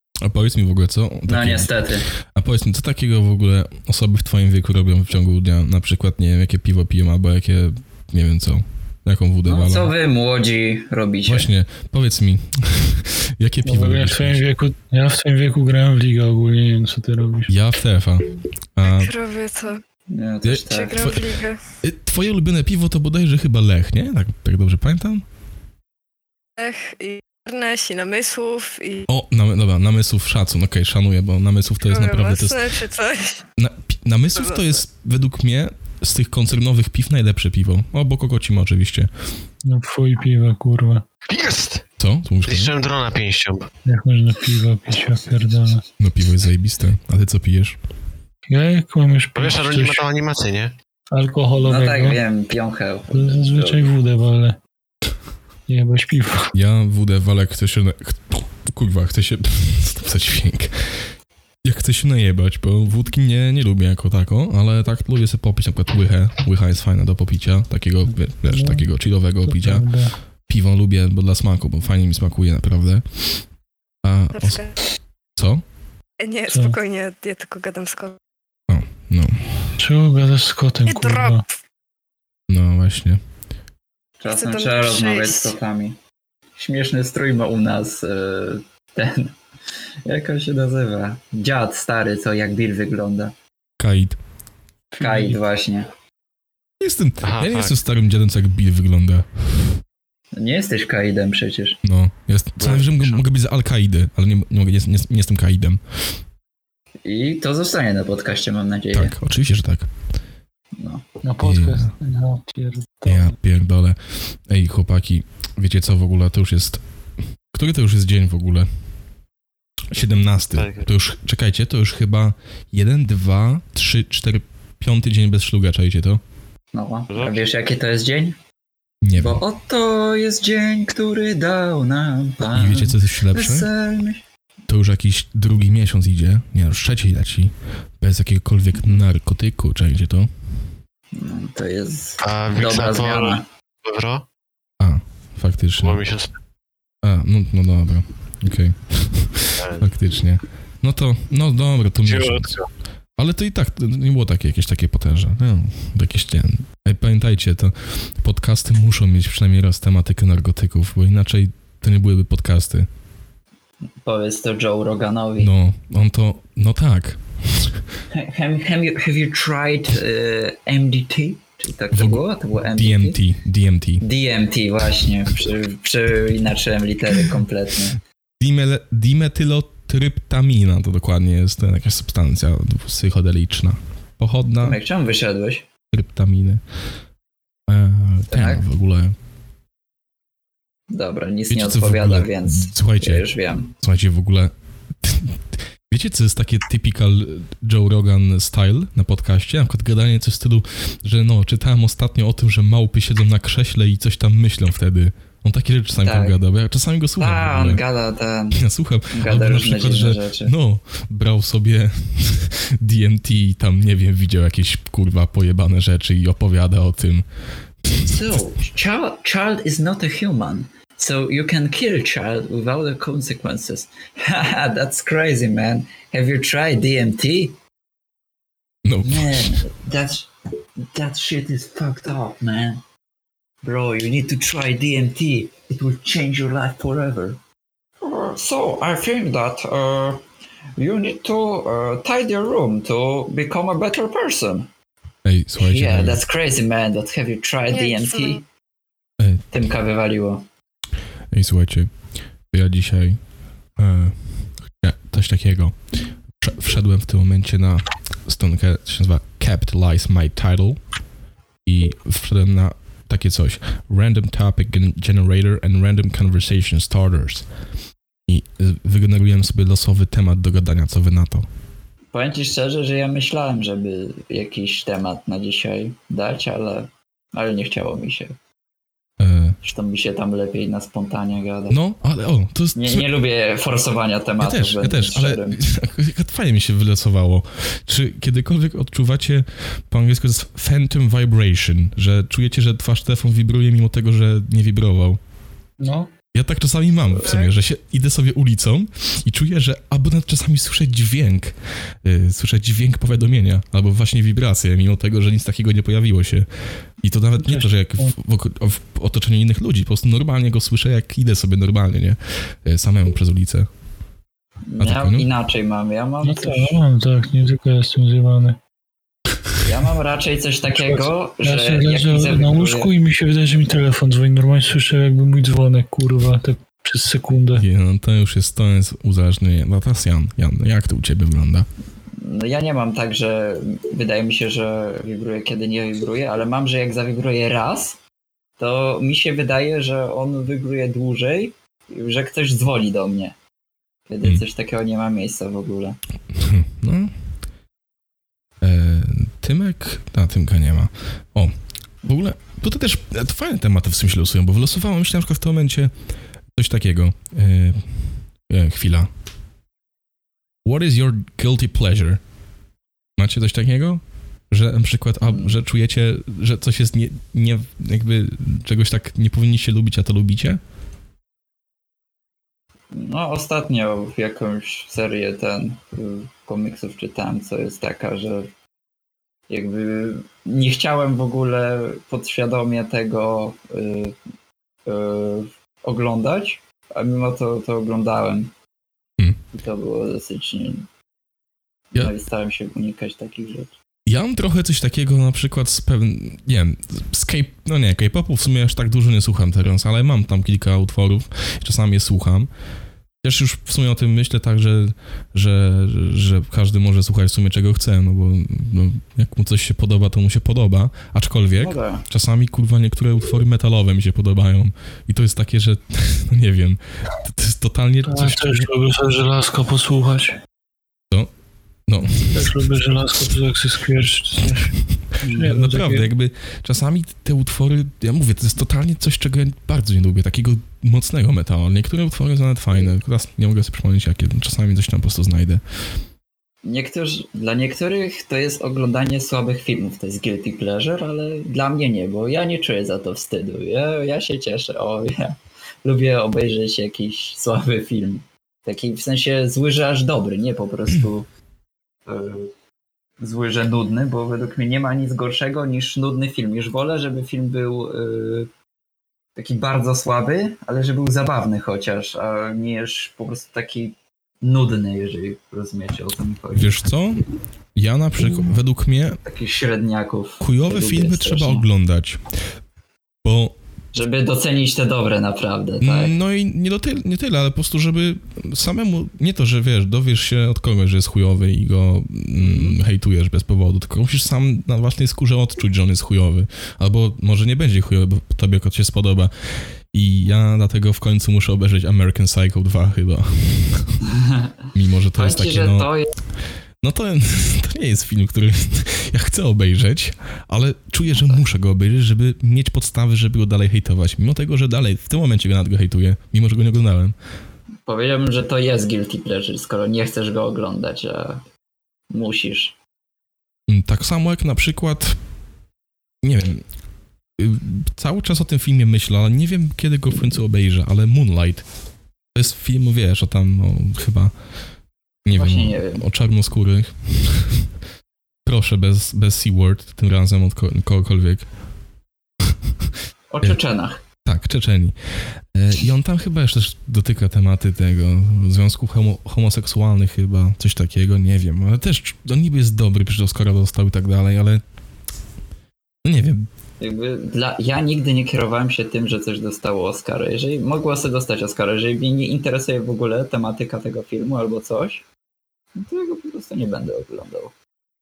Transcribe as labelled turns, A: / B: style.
A: A powiedz mi w ogóle, co?
B: No
A: takiego-
B: niestety.
A: A powiedz mi, co takiego w ogóle osoby w twoim wieku robią w ciągu dnia? Na przykład, nie wiem, jakie piwo piją, albo jakie, nie wiem co, jaką wódę
B: No,
A: walą.
B: co wy młodzi robicie?
A: Właśnie, powiedz mi, jakie
C: No,
A: piwo
C: bo ja, w
A: lubisz
C: twoim
A: pić?
C: wieku, ja w twoim wieku grałem w ligę ogólnie, nie wiem co ty robisz.
A: Ja w TFA. A
D: Jak robię to?
B: No, też
A: Ty-
B: tak.
D: Przegram w ligę.
A: y, twoje ulubione piwo to bodajże chyba Lech, nie? Tak, tak dobrze pamiętam?
D: Ech i Arnes i namysłów i...
A: O, na, dobra, namysłów szacun, okej, szanuję, bo namysłów to jest
D: Mówię
A: naprawdę... To jest,
D: mocne czy coś.
A: na, pi- namysłów to jest, według mnie, z tych koncernowych piw najlepsze piwo. Obok kokocima oczywiście.
C: No twój piwa, kurwa.
E: Jest!
A: Co? Tu mówisz,
E: Zniszczyłem drona pięścią.
C: Jak można piwa pić, ja pierdolę.
A: No piwo jest zajebiste. A ty co pijesz?
C: Ja jak mam już
E: Bo No wiesz,
C: pić
E: ale nie ma
C: coś
E: tam animacji, nie?
C: alkoholowego,
B: No tak, wiem, piącheł.
C: to zazwyczaj wódę, ale nie boś piwo.
A: Ja wódę walę, chcę się... Na... ch- Kurwa, chcę się... Stop za dźwięk. Ja chcę się najebać, bo wódki nie, nie lubię jako tako, ale tak lubię sobie popić na przykład łychę. Łycha jest fajna do popicia, takiego, wie- wiesz,
C: No.
A: takiego chillowego
C: To
A: picia.
C: prawda.
A: Piwo lubię, bo dla smaku, bo fajnie mi smakuje naprawdę. A os-
D: Zawsze.
A: co?
D: Nie,
C: Co?
D: spokojnie, ja tylko gadam z kolegą.
C: Czemu gadasz z kotem,
D: Nie
C: kurwa?
D: drop.
A: No właśnie.
B: Czasem
D: Chcę tam
B: trzeba rozmawiać
D: przyjść.
B: z kotami. Śmieszny strój ma u nas e, y, ten Jak on się nazywa? Dziad stary, co jak Bill wygląda.
A: Kaid.
C: Hmm.
B: Kaid właśnie.
A: Jestem,
E: Aha,
A: ja nie
E: tak.
A: jestem starym dziadem, co jak Bill wygląda.
B: Nie jesteś Kaidem przecież.
A: No, jest, co
E: Tak,
A: najwyżej mogę,
E: szanuję.
A: mogę być za Al-Kaidy, ale nie, nie, mogę, nie, nie, nie jestem Kaidem.
B: I to zostanie na podcaście, mam nadzieję.
A: Tak, oczywiście, że tak.
C: Na podcast. No, pierdolę.
A: Ja pierdolę. Ej, chłopaki, wiecie co w ogóle, to już jest... Który to już jest dzień w ogóle? 17.
E: Tak.
A: To już, czekajcie, to już chyba 1, 2, 3, 4, 5 dzień bez szluga, czajcie to?
B: No. A wiesz jaki to jest dzień?
A: Nie wiem.
B: Bo oto jest dzień, który dał nam Pan.
A: I wiecie, co jest jeszcze lepsze?
B: Weselny
A: to już jakiś drugi miesiąc idzie, nie już trzeci leci, bez jakiegokolwiek narkotyku, czajcie to?
B: No, to jest
E: A
B: dobra
E: Wiksator,
B: zmiana.
E: Wro, bo
A: Faktycznie.
E: mi się z-
A: A, no, no dobra, okej,
E: e,
A: faktycznie. No to, no dobra, to miesiąc.
E: ciutko.
A: Ale to i tak, to nie było takie jakieś takie potężne. No, jakieś, nie, Ej, pamiętajcie, to podcasty muszą mieć przynajmniej raz tematykę narkotyków, bo inaczej to nie byłyby podcasty.
B: Powiedz to Joe Roganowi.
A: No, on to, no tak.
B: He- Have, have, you, have you tried e, MDT? Czy tak to
A: W-
B: było? To było MDT?
A: DMT, DMT.
B: DMT, właśnie. Przy, przyinaczyłem litery kompletnie.
A: Dimele, dimetylotryptamina to dokładnie jest ten, jakaś substancja psychodeliczna. Pochodna
B: Tomek, czemu wyszedłeś?
A: tryptaminy. E, ten
B: Tak?
A: w ogóle.
B: Dobra, nic nie
A: Wiecie, co w
B: odpowiada,
A: ogóle?
B: więc ja
A: Słuchajcie,
B: już wiem.
A: słuchajcie, w ogóle. Wiecie, co jest takie typical Joe Rogan style na podcaście? Na przykład gadanie coś w stylu, że no, czytałem ostatnio o tym, że małpy siedzą na krześle i coś tam myślą wtedy. On takie rzeczy czasami
B: Tak.
A: tam gada, bo ja czasami go słucham. w
B: Ta,
A: ogóle.
B: on gada, ten,
A: Ja słucham,
B: gada
A: Albo na
B: różne
A: przykład,
B: dziwne
A: że
B: rzeczy.
A: no, brał sobie DMT i tam, nie wiem, widział jakieś kurwa pojebane rzeczy i opowiada o tym.
B: So, child, child is not a human. So you can kill child without the consequences. Haha, that's crazy, man. Have you tried DMT?
A: No,
B: Man, that's that shit is fucked up, man. Bro, you need to try DMT. It will change your life forever. So I think that uh, you need to uh, tidy your room to become a better person.
A: ej, słuchajcie, no.
B: yeah,
A: ej,
B: that's crazy, man. That have you tried
D: Nie,
B: DMT?
A: Ej.
B: Tymka wywaliło.
A: ej, słuchajcie, ja dzisiaj e, chcia- coś takiego. Prze- Wszedłem w tym momencie na stronkę, co się nazywa Capitalize My Title i wszedłem na takie coś. Random Topic Gen- Generator and Random Conversation Starters. I y, wygenerowałem sobie losowy temat do gadania, co wy na to.
B: Powiem ci szczerze, że ja myślałem, żeby jakiś temat na dzisiaj dać, ale, ale nie chciało mi się.
A: E,
B: Zresztą mi się tam lepiej na spontanie gada.
A: No, ale o, to jest...
B: Nie, nie lubię forsowania
A: ja
B: tematu.
A: też, ja też, ale fajnie mi się wylosowało. Czy kiedykolwiek odczuwacie, po angielsku to jest phantom vibration, że czujecie, że wasz telefon wibruje mimo tego, że nie wibrował?
C: No,
A: Ja tak czasami mam w sumie, że się idę sobie ulicą i czuję, że albo nawet czasami słyszę dźwięk, yy, słyszę dźwięk powiadomienia, albo właśnie wibrację, mimo tego, że nic takiego nie pojawiło się. I to nawet nie to, że jak w, w, oko- w otoczeniu innych ludzi, po prostu normalnie go słyszę, jak idę sobie normalnie, nie? Yy, samemu przez ulicę. A tak, no. ty,
B: Ja
A: Koniu?
B: inaczej mam. Ja mam,
C: no to
B: coś,
C: ja mam tak, nie tylko jestem zjebany.
B: ja mam raczej coś takiego,
C: Ja
B: że
C: się
B: jak widzę
C: leżę na
B: wybór-
C: łóżku i mi się wydaje, że mi telefon dzwoni. Normalnie słyszę jakby mój dzwonek, kurwa, tak przez sekundę.
A: Nie, no to już jest, to jest uzależnienie. No teraz Jan, Jan, jak to u ciebie wygląda?
B: No ja nie mam tak, że wydaje mi się, że wibruje kiedy nie wibruje, ale mam, że jak zawibruje raz, to mi się wydaje, że on wibruje dłużej, że ktoś dzwoni do mnie. Kiedy
A: Hmm.
B: coś takiego nie ma miejsca w ogóle.
A: No. E, Tymek? A, Tymka nie ma. O, w ogóle, tutaj też e, to fajne tematy w sumie się losują, bo wylosowało mi się na przykład w tym momencie coś takiego. E, e, chwila. What is your guilty pleasure? Macie coś takiego? Że na przykład, a, że czujecie, że coś jest nie, nie, jakby czegoś tak nie powinniście lubić, a to lubicie?
B: No ostatnio jakąś serię ten y, komiksów czytałem, co jest taka, że jakby nie chciałem w ogóle podświadomie tego y, y, oglądać, a mimo to to oglądałem.
A: Hmm.
B: I to było dosyć... Nie...
A: Ja-
B: No i starałem się unikać takich rzeczy.
A: Ja mam trochę coś takiego na przykład z pewnym, nie wiem, z- z K, no nie, K-popu w sumie aż tak dużo nie słucham teraz, ale mam tam kilka utworów, czasami je słucham. Też już w sumie o tym myślę tak, że, że, że każdy może słuchać w sumie czego chce, no bo no, jak mu coś się podoba, to mu się podoba, aczkolwiek
B: No da.
A: czasami kurwa niektóre utwory metalowe mi się podobają i to jest takie, że no nie wiem, to, to jest totalnie coś...
C: Coś też lubię sobie żelazko posłuchać.
A: Co? No.
C: Też lubię żelazko, to jak się skwiercz, czy coś. Nie, no
A: Naprawdę,
C: takie-
A: jakby czasami te utwory, ja mówię, to jest totalnie coś, czego ja bardzo nie lubię, takiego mocnego metalu. Niektóre utwory są nawet fajne, teraz nie mogę sobie przypomnieć jakie, no, czasami coś tam po prostu znajdę.
B: Niektórzy, dla niektórych to jest oglądanie słabych filmów, to jest guilty pleasure, ale dla mnie nie, bo ja nie czuję za to wstydu. Ja, ja się cieszę, o ja lubię obejrzeć jakiś słaby film. Taki w sensie zły, że aż dobry, nie po prostu em, zły, że nudny, bo według mnie nie ma nic gorszego niż nudny film. Już wolę, żeby film był y, taki bardzo słaby, ale żeby był zabawny chociaż, a nie już po prostu taki nudny, jeżeli rozumiecie o co mi chodzi.
A: Wiesz co? Ja na przykład, według mnie,
B: takich średniaków.
A: chujowe
B: Lubię
A: filmy
B: strasznie.
A: trzeba oglądać, bo
B: Żeby docenić te dobre naprawdę, tak?
A: No i nie, do ty- nie tyle, ale po prostu, żeby samemu, nie to, że wiesz, dowiesz się od kogoś, że jest chujowy i go mm, hejtujesz bez powodu, tylko musisz sam na własnej skórze odczuć, że on jest chujowy. Albo może nie będzie chujowy, bo tobie kot się spodoba. I ja dlatego w końcu muszę obejrzeć American Psycho 2 chyba. Mimo, że to
B: Powiem
A: jest
B: ci,
A: takie,
B: że
A: no...
B: to jest...
A: No to, to nie jest film, który ja chcę obejrzeć, ale czuję, że muszę go obejrzeć, żeby mieć podstawy, żeby go dalej hejtować. Mimo tego, że dalej w tym momencie go nad go hejtuję, mimo że go nie oglądałem.
B: Powiedziałbym, że to jest guilty pleasure, skoro nie chcesz go oglądać, a musisz.
A: Mm, Tak samo jak na przykład, nie wiem, y, cały czas o tym filmie myślę, ale nie wiem kiedy go w końcu obejrzę, ale Moonlight to jest film, wiesz, o tam o, chyba, nie
B: Właśnie
A: wiem,
B: nie wiem.
A: o czarnoskórych. Proszę, bez, bez C-word tym razem od ko- kogokolwiek.
B: O Czeczenach.
A: Tak, Czeczeni. E, I on tam chyba jeszcze dotyka tematy tego związku homo- homoseksualnych chyba, coś takiego, nie wiem. Ale też, no niby jest dobry, przecież Oscara dostał i tak dalej, ale no nie wiem.
B: Jakby dla... Ja nigdy nie kierowałem się tym, że coś dostało Oscara. Jeżeli mogło sobie dostać Oscara, jeżeli mnie nie interesuje w ogóle tematyka tego filmu albo coś, no to ja go po prostu nie będę oglądał.